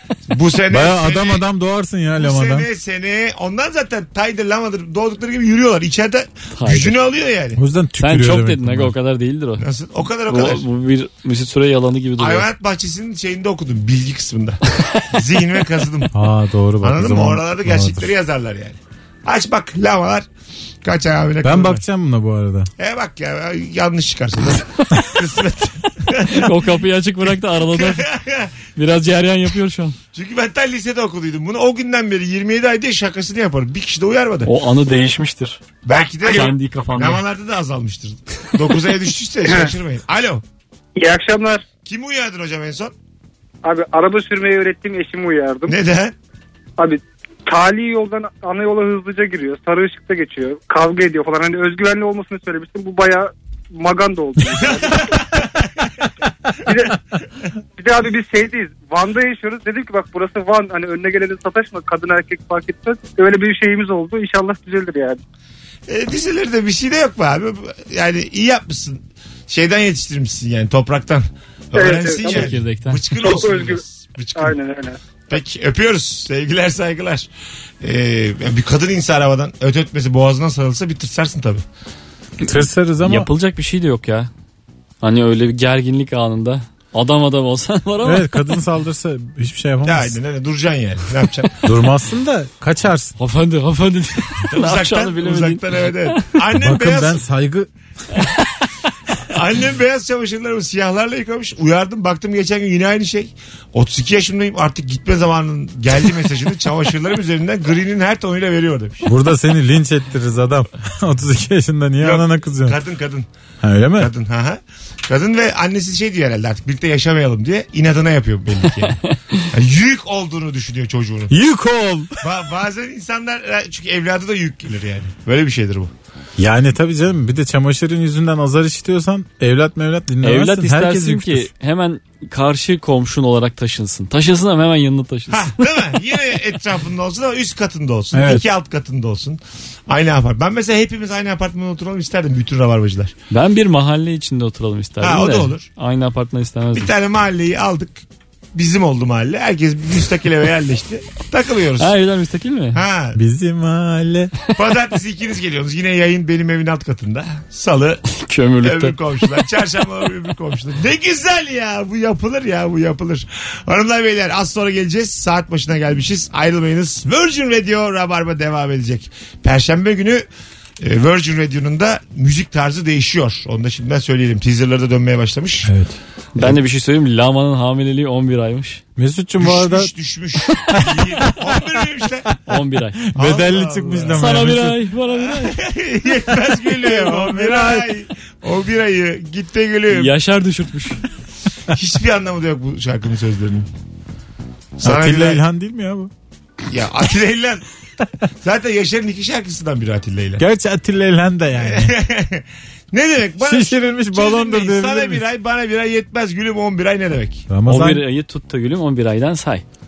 Bu sene Baya sene- adam adam doğarsın ya bu lamadan. sene sene ondan zaten Taydır Lamadır doğdukları gibi yürüyorlar. İçeride Taydır. gücünü alıyor yani. O yüzden tükürüyor. Sen çok demek dedin aga bunlar. o kadar değildir o. Nasıl? O kadar o Bu, kadar. bu bir Mesut Süre yalanı gibi duruyor. Hayvanat bahçesinin şeyinde okudum bilgi kısmında. Zihnime kazıdım. Ha doğru bak. o Anladın mı? zaman Oralarda doğrudur. gerçekleri yazarlar yani. Aç bak lamalar kaç ay hamile Ben kalırlar. bakacağım buna bu arada. E bak ya yanlış çıkarsın. Kısmet. o kapıyı açık bıraktı araladı. Biraz ceryan yapıyor şu an. Çünkü ben tam lisede okuduydum bunu. O günden beri 27 ay diye şakasını yaparım. Bir kişi de uyarmadı. O anı değişmiştir. Belki de Kendi kafanda. lamalarda da azalmıştır. 9 aya düştüyse şaşırmayın. Alo. İyi akşamlar. Kimi uyardın hocam en son? Abi araba sürmeyi öğrettiğim eşimi uyardım. Neden? Abi tali yoldan ana yola hızlıca giriyor. Sarı ışıkta geçiyor. Kavga ediyor falan. Hani özgüvenli olmasını söylemiştim. Bu bayağı maganda oldu. bir, de, bir de abi biz şeydeyiz. Van'da yaşıyoruz. Dedim ki bak burası Van. Hani önüne geleni sataşma. Kadın erkek fark etmez. Öyle bir şeyimiz oldu. İnşallah düzelir yani. E, dizelerde bir şey de yok mu abi? Yani iyi yapmışsın. Şeyden yetiştirmişsin yani topraktan. Evet, Öğrensin evet, yani. Çekirdekten. Bıçkın Çok olsun. özgür. biraz. Bıçkın. Aynen öyle. Peki öpüyoruz. Sevgiler saygılar. Ee, bir kadın inse arabadan öt ötmesi boğazına sarılsa bir tırsarsın tabii. Tırsarız ama. Yapılacak bir şey de yok ya. Hani öyle bir gerginlik anında. Adam adam olsan var ama. Evet kadın saldırsa hiçbir şey Ne yapamazsın. aydın ne duracaksın yani. Ne yapacaksın? Durmazsın da kaçarsın. Hanımefendi hanımefendi. ne yapacağını uzaktan bilemediğin. uzaktan evet evet. Annem Bakın beyaz, ben saygı annem beyaz çamaşırlarımı siyahlarla yıkamış. Uyardım baktım geçen gün yine aynı şey. 32 yaşındayım artık gitme zamanının geldi mesajını çamaşırlarım üzerinden gri'nin her tonuyla veriyor demiş. burada seni linç ettiririz adam. 32 yaşında niye Yok, anana kızıyorsun? Kadın kadın. Ha, öyle mi? Kadın ha ha. Kadın ve annesi şey diyor herhalde artık birlikte yaşamayalım diye inadına yapıyor belli ki. yani. Yani yük olduğunu düşünüyor çocuğunu. Yük ol. Ba- bazen insanlar e, çünkü evladı da yük gelir yani. Böyle bir şeydir bu. Yani tabii canım bir de çamaşırın yüzünden azar işitiyorsan evlat mevlat dinlemezsin. Evlat Herkes istersin yüktür. ki hemen karşı komşun olarak taşınsın. Taşınsın ama hemen yanına Ha, taşınsın. değil mi? Yine etrafında olsun ama üst katında olsun. Evet. iki alt katında olsun. Aynı apart. Ben mesela hepimiz aynı apartmanda oturalım isterdim bütün rabarbacılar. Ben bir mahalle içinde oturalım isterdim Ha, o de. da olur. Aynı apartman istemezdim. Bir tane mahalleyi aldık. Bizim oldu mahalle. Herkes bir müstakil eve yerleşti. Takılıyoruz. Ha evler müstakil mi? Ha, Bizim aile. pazartesi ikiniz geliyorsunuz. Yine yayın benim evin alt katında. Salı Kömürlükte. öbür komşular. Çarşamba öbür komşular. Ne güzel ya. Bu yapılır ya. Bu yapılır. Hanımlar beyler az sonra geleceğiz. Saat başına gelmişiz. Ayrılmayınız. Virgin Radio Rabarba devam edecek. Perşembe günü E, Virgin Radio'nun da müzik tarzı değişiyor. Onu da şimdiden söyleyelim. Teaserları da dönmeye başlamış. Evet. Ben de bir şey söyleyeyim. mi? Lama'nın hamileliği 11 aymış. Mesut'cum bu Düşmüş arada düşmüş. 11 vermişler. 11 ay. bedelli Allah çıkmış Allah. lan. Sana bir Mesut. ay, bana bir ay. Yetmez gülüyor. 11 ay. 11 ayı. Git de gülüyor. Yaşar düşürtmüş. Hiçbir anlamı da yok bu şarkının sözlerinin. Sana bir Atilla ay- İlhan değil mi ya bu? Ya Atilla İlhan. Zaten Yaşar'ın iki şarkısından biri Atilla İlhan. Gerçi Atilla İlhan da yani. Ne demek? Bana Şişirilmiş balondur Çözülmeyin. Sana diyebilir bir miyiz? ay bana bir ay yetmez gülüm 11 ay ne demek? Ramazan, 11 ayı tut da gülüm 11 aydan say.